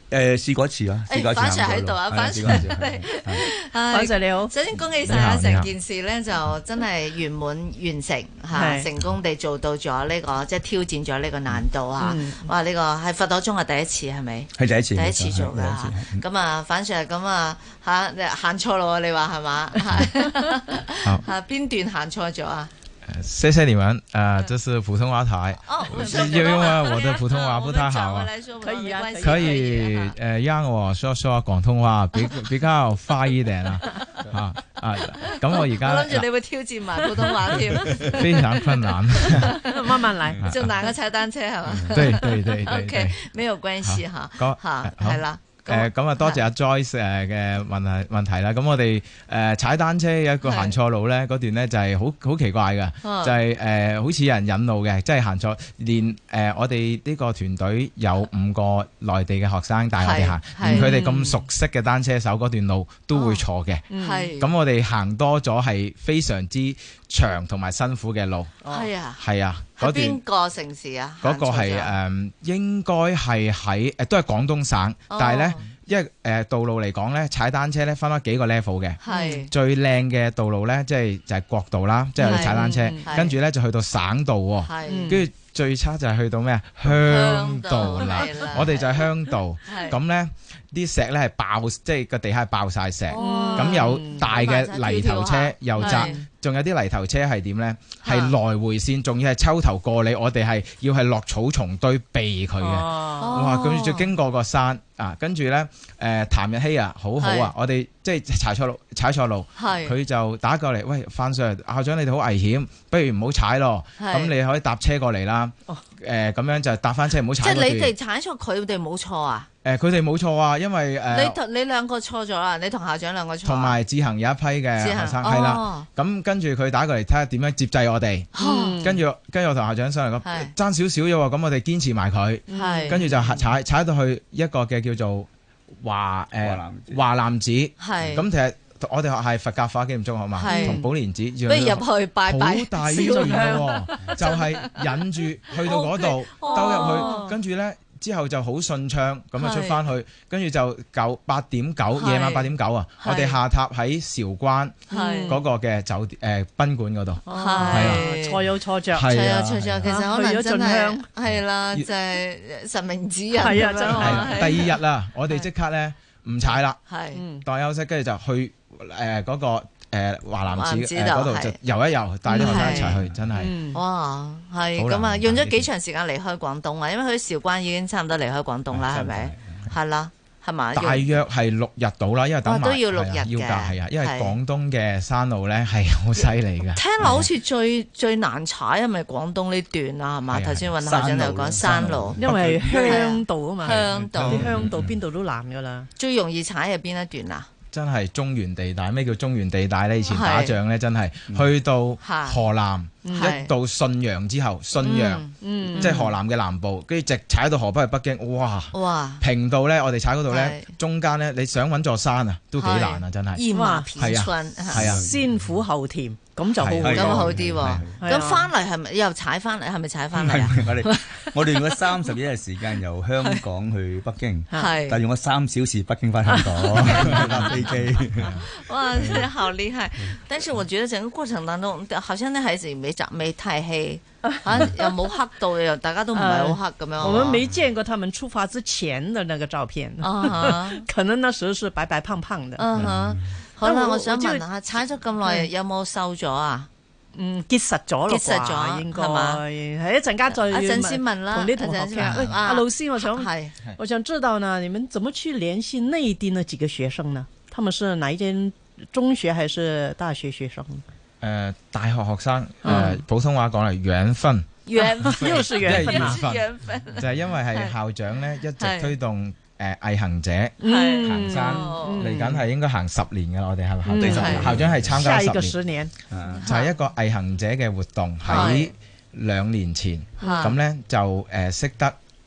誒試過一次啦，誒試過一次反行常喺咗度啊路反係試過一次係係係反 正你好，首先恭喜晒你啊！好你成好件事咧就真係圓滿完成嚇，係成功地做到咗呢個，即係挑戰咗呢個難度嚇嗯。哇！呢個係佛島中係第一次係咪？係第啊一次，第一次做係㗎嚇，嗯咁啊，反正係咁啊嚇，你行錯路啊！你話係嘛？ 好嚇邊段行錯咗啊？呃谢谢你们，嗯呃，这是普通话台， 哦，我是说因为普通话我的普通 话不太好啊，可以啊可可以啊哎呃让我说说广 东话，比比较快一点啊，啊啊，咁我而我家諗住你會挑戰埋普通話 添，呃非常 困难，慢慢嚟。仲難過踩單車係嘛对对对 对？OK，对，沒有關係嚇，嗯好嚇好係啦。诶，咁啊多謝阿 Joyce 诶嘅問題問題啦，咁我哋诶踩單車有一個係行錯路咧，嗰段咧就係好好奇怪嘅，嗯就係诶好似有人引路嘅，即係行錯，連诶我哋呢個團隊有五個內地嘅學生帶我哋行，係係連佢哋咁熟悉嘅單車手嗰段路都啊會錯嘅，嗯係咁我哋行多咗係非常之長同埋辛苦嘅路，係啊，係啊，嗰喺段邊。個城市啊？嗰個行錯係咗誒應該係喺誒都係廣東省，哦但係咧因為誒、呃道路嚟講咧，踩單車咧分開幾個 level 嘅。係最靚嘅道路咧，即係就係國道啦，即係去踩單車嗯係，跟住咧就去到省道喎，係嗯嗯跟住最差就係去到咩啊鄉道啦係。我哋就係鄉道，係咁咧啲石咧係爆，即係個地下係爆晒石，哦哇咁 Ừ. 有大嘅泥頭車又窄，係仲有啲泥頭車係點咧？嚇係來回線，仲要係抽頭過你，我哋係要係落草叢堆避佢嘅。哦哇！咁就經過個山啊，跟住咧，誒、譚日希啊，好好係啊，我哋即係踩錯路，踩錯路，係佢就打過嚟，喂，范 Sir，校長你哋好危險，不如唔好踩咯，係咁你可以搭車過嚟啦，誒、哦咁樣就搭翻車，唔好即係踩嗰你段。哋踩錯，佢哋冇錯啊！誒，佢哋冇錯啊，因為誒，你同你兩個錯咗啊！你同校長兩個錯啊，同埋自行有一批嘅之後學生係啦，哦咁跟住佢打過嚟睇下點樣接濟我哋，嗯 Ừ. 跟住跟住我同校長商量過，嗯係爭少少啫喎，咁我哋堅持埋佢。嗯係跟住就踩踩到去一個嘅叫做華華誒南寺華南寺，係咁其實我哋學校係佛教化幾嚴重好嘛係，同寶蓮寺不如入去拜拜好大冤燒怨嘅喎，就係忍住去到嗰度 OK，兜入哦去，跟住咧。之後就好順暢咁啊係出翻去，跟住就九八點九係夜晚八點九啊，係嗯我哋下榻喺韶關係嗯嗰個嘅酒店誒賓館嗰度，哦係錯有錯着，係係啊，啊錯咗，係其實可去能咗真盡係香係啦，就係神明指引係啊咁樣真係啊係第二日啦，我哋即刻咧唔踩啦。係嗯當休息，跟住就去誒嗰個誒華華南南寺寺度誒嗰度係就遊一遊，帶啲學生一齊去，真係嗯哇，係好咁啊，難用咗幾長時間離開廣東啊？因為佢韶關已經差唔多離開廣東啦，係咪？係啦，係嘛？大用約係六日到啦，因為等埋哦都要六日係啊要嘅㗎係啊，因為係廣東嘅山路咧係好犀利㗎。聽落好似最最難踩係咪廣東呢段啊？係嘛？係啊頭先尹校長有講山山路路因為香道啊嘛，香道啲香道邊度都難噶啦，最容易踩係邊一段啊？真係中原地帶，咩叫中原地帶呢？以前係打仗咧，真係去到嗯嚇嗯河南，係一到信陽之後，信陽嗯即係河南嘅南部，跟住直踩到河北去北京，哇！哇，平到咧，我哋踩嗰度咧係，中間咧，你想揾座山啊，都幾係難啊，真係。燕麻片係啊春係啊先苦後甜，咁就好係咁係啊好啲喎。係啊咁翻嚟係咪又踩翻嚟？係咪踩翻嚟啊？我哋我哋用咗三十一日時間由香港去北京，但係用咗三小時北京翻香 港搭飛機。哇，真係好厲害！但是我覺得整個過程當中，好像啲孩子沒長沒太黑，啊又冇黑到，又大家都唔係好黑咁樣。 我们没见过他们出发之前的那个照片，啊哈可能那时候是白白胖胖的，啊哈。好啦，但我我嗯想問我知下，踩咗咁耐係有冇瘦咗啊？嗯，結實咗咯，結實咗應該係嘛係一陣間再一陣先問啦同啲同學一陣傾先下。問喂，啊阿老師，我想係我想知道呢，你們怎麼去聯繫內地那幾個學生呢？他們是哪一間中學還是大學學生？誒、呃大學學生誒、呃嗯普通話講嚟養分，緣 又是緣分啊！即係緣分就係因為係校長咧一係直推動誒毅行者係行山，哦嚟緊係應該行十年㗎啦，我哋係咪？校嗯隊係校長係下參加一個十十年，啊年，就係一個毅行者嘅活動係啊喺兩年前，嚇咁咧就誒、識得。